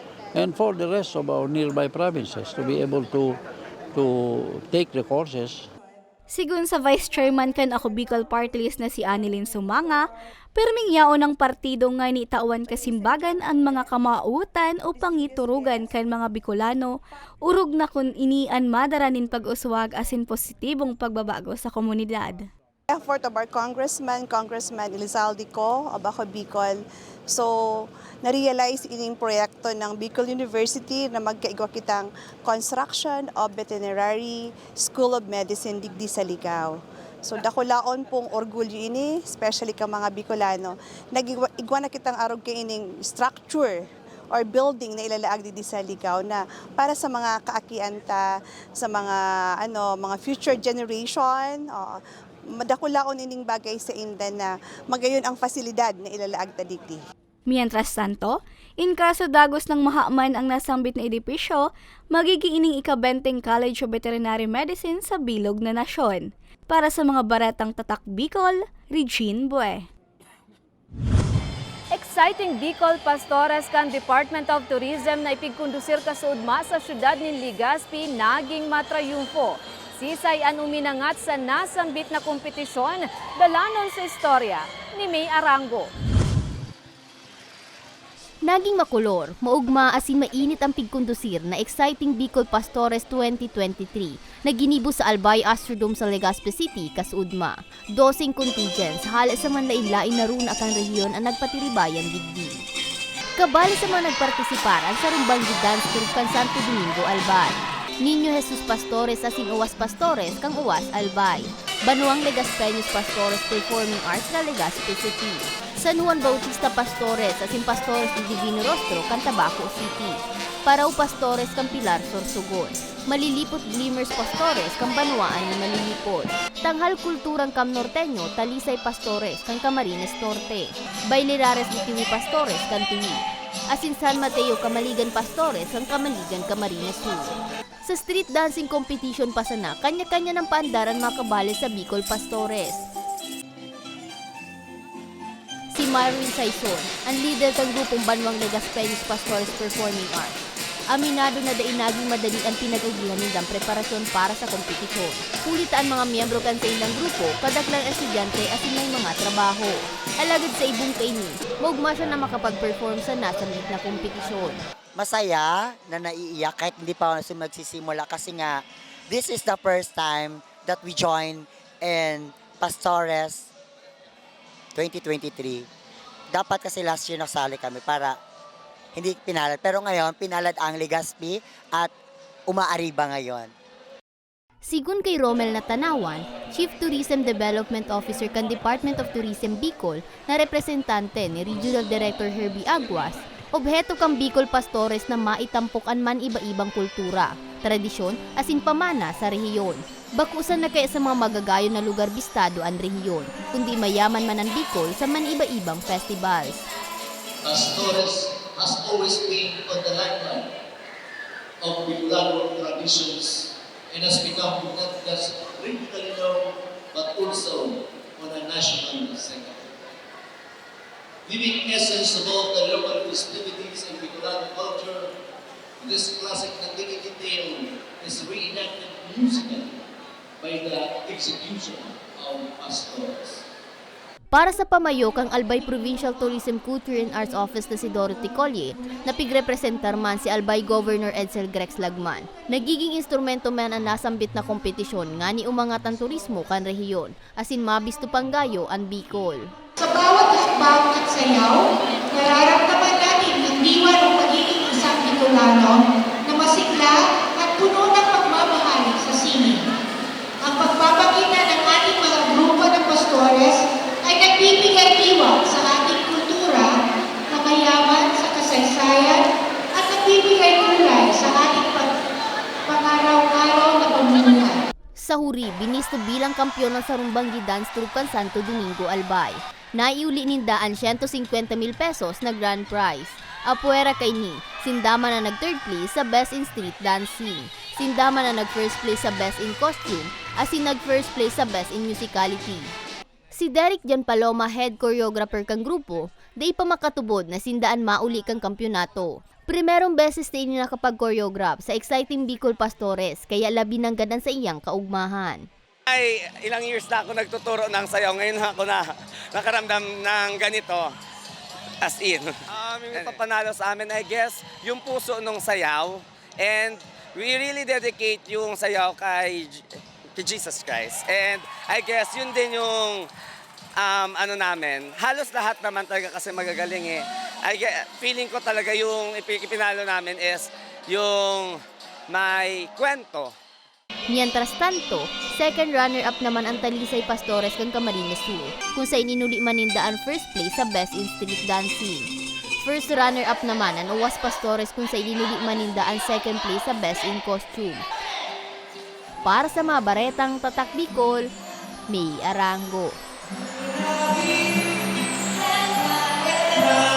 and for the rest of our nearby provinces to be able to to take the courses Sigun sa Vice Chairman kan ako Bicol Party na si Anilin Sumanga, perming yaon ng partido nga ni tawan kasimbagan ang mga kamautan o pangiturugan kan mga Bicolano, urog na kun inian madaranin pag-uswag asin positibong pagbabago sa komunidad. Effort of our congressman, Congressman Elizalde Co. of Baco Bicol. So, na-realize ining proyekto ng Bicol University na magkaigwa kitang construction of veterinary school of medicine digdi sa Ligao. So dakulaon pong orgulyo ini, especially ka mga Bicolano. Nagigwa igwa na kitang arog kay ining structure or building na ilalaag di sa Ligao na para sa mga kaakianta, sa mga ano, mga future generation, uh, madakulaon ining bagay sa inda na magayon ang fasilidad na ilalaag ta digdi. Mientras tanto, in kaso dagos ng mahaman ang nasambit na edipisyo, magiging ining ikabenteng College of Veterinary Medicine sa bilog na nasyon. Para sa mga baratang tatak Bicol, Regine Bue. Exciting Bicol Pastores kan Department of Tourism na ipigkondusir ka sa udma sa syudad ni Legazpi naging matrayumpo. Sisay an uminangat sa nasambit na kompetisyon, dalanon sa istorya ni May Arango. Naging makulor, maugma asin mainit ang pigkondusir na Exciting Bicol Pastores 2023 na ginibo sa Albay Astrodome sa Legazpi City, Kasudma. Dosing contingents, hala sa manlain-lain na runa kang rehiyon ang nagpatiribayan digdi. Kabali sa mga nagpartisipar ang sarumbang dance group Santo Domingo, Albay. Niño Jesus Pastores asin Uwas Pastores kang Uwas Albay. Banuang Legaspeños Pastores Performing Arts na Legazpi City. San Juan Bautista Pastores asin Pastores de Divino Rostro kan Tabaco City. Paraw Pastores kang Pilar Sorsogon. Malilipot Glimmers Pastores kang Banuaan ni Malilipot. Tanghal Kulturang Cam Norteño Talisay Pastores kang Camarines Norte. Bailerares ni Tiwi Pastores kang Tiwi. Asin San Mateo Kamaligan Pastores kang Kamaligan Camarines Sur. Sa street dancing competition pa sana, kanya-kanya ng paandaran makabali sa Bicol Pastores. Si Marvin Saison, ang leader ng grupong Banwang Legaspeños Pastores Performing Arts. Aminado na dainaging madali ang pinag-agihan nilang preparasyon para sa kompetisyon. Kulitaan mga miyembro kan sa ilang grupo, kadaklang estudyante at may mga trabaho. Alagad sa ibong kaini, maugma siya na makapag-perform sa nasamit na kompetisyon. Masaya na naiiyak kahit hindi pa ako magsisimula kasi nga this is the first time that we join in Pastores 2023. Dapat kasi last year nasali kami para hindi pinalad. Pero ngayon, pinalad ang Legazpi at umaariba ngayon. Sigun kay Romel Natanawan, Chief Tourism Development Officer kan Department of Tourism Bicol na representante ni Regional Director Herbie Aguas, Obheto kang Bicol Pastores na maitampokan man iba-ibang kultura, tradisyon, asin pamana sa rehiyon. Bakusan na kaya sa mga magagayon na lugar bistado ang rehiyon, kundi mayaman man ang Bicol sa man iba-ibang festivals. Pastores has always been on the limelight of Bicolano traditions and has become not just regionally known but also on a national scale. Living essence of all the local festivities and Bicolano culture, this classic nativity tale is reenacted musically by the execution of pastores. Para sa pamayok ang Albay Provincial Tourism Culture and Arts Office na si Dorothy Collier, napigrepresentar man si Albay Governor Edsel Grex Lagman. Nagiging instrumento man ang nasambit na kompetisyon nga ni umangat ang turismo kan rehiyon, asin mabisto panggayo ang Bicol. Sa bawat hakbang at sayaw, nararamdaman natin ang diwa ng pagiging isang Bicolano na masigla at puno ng pagmamahal sa sining. Ang pagpapakita ng ating mga grupo ng pastores ay nagbibigay diwa sa ating kultura na sa kasaysayan at nagbibigay kulay sa ating pag- pangaraw-araw na pamumuhay. Sa huri, binisto bilang kampyon ng Sarumbanggi Dance Troupe Santo Domingo Albay. Naiuli nindaan 150 mil pesos na grand prize. Apuera kay ni, sindama na nag third place sa Best in Street Dancing. Sindama na nag first place sa Best in Costume, asin nag first place sa Best in Musicality. Si Derek Jan Paloma, head choreographer kang grupo, day pa makatubod na sindaan mauli kang kampyonato. Primerong beses na ini nakapag-choreograph sa exciting Bicol Pastores, kaya labi ng ganan sa iyang kaugmahan. Ay, ilang years na ako nagtuturo ng sayaw. Ngayon ako na nakaramdam ng ganito. As in. Um, yung papanalo sa amin, I guess, yung puso ng sayaw. And we really dedicate yung sayaw kay, kay Jesus Christ. And I guess yun din yung um, ano namin. Halos lahat naman talaga kasi magagaling eh. I get, feeling ko talaga yung ipi- ipinalo namin is yung may kwento. Mientras tanto, second runner-up naman ang Talisay Pastores kang Camarines Sur, kung sa ininuli maninda ang first place sa Best in Street Dancing. First runner-up naman ang Uwas Pastores kung sa ininuli maninda ang second place sa Best in Costume. Para sa mga baretang tatak Bicol, May Arango.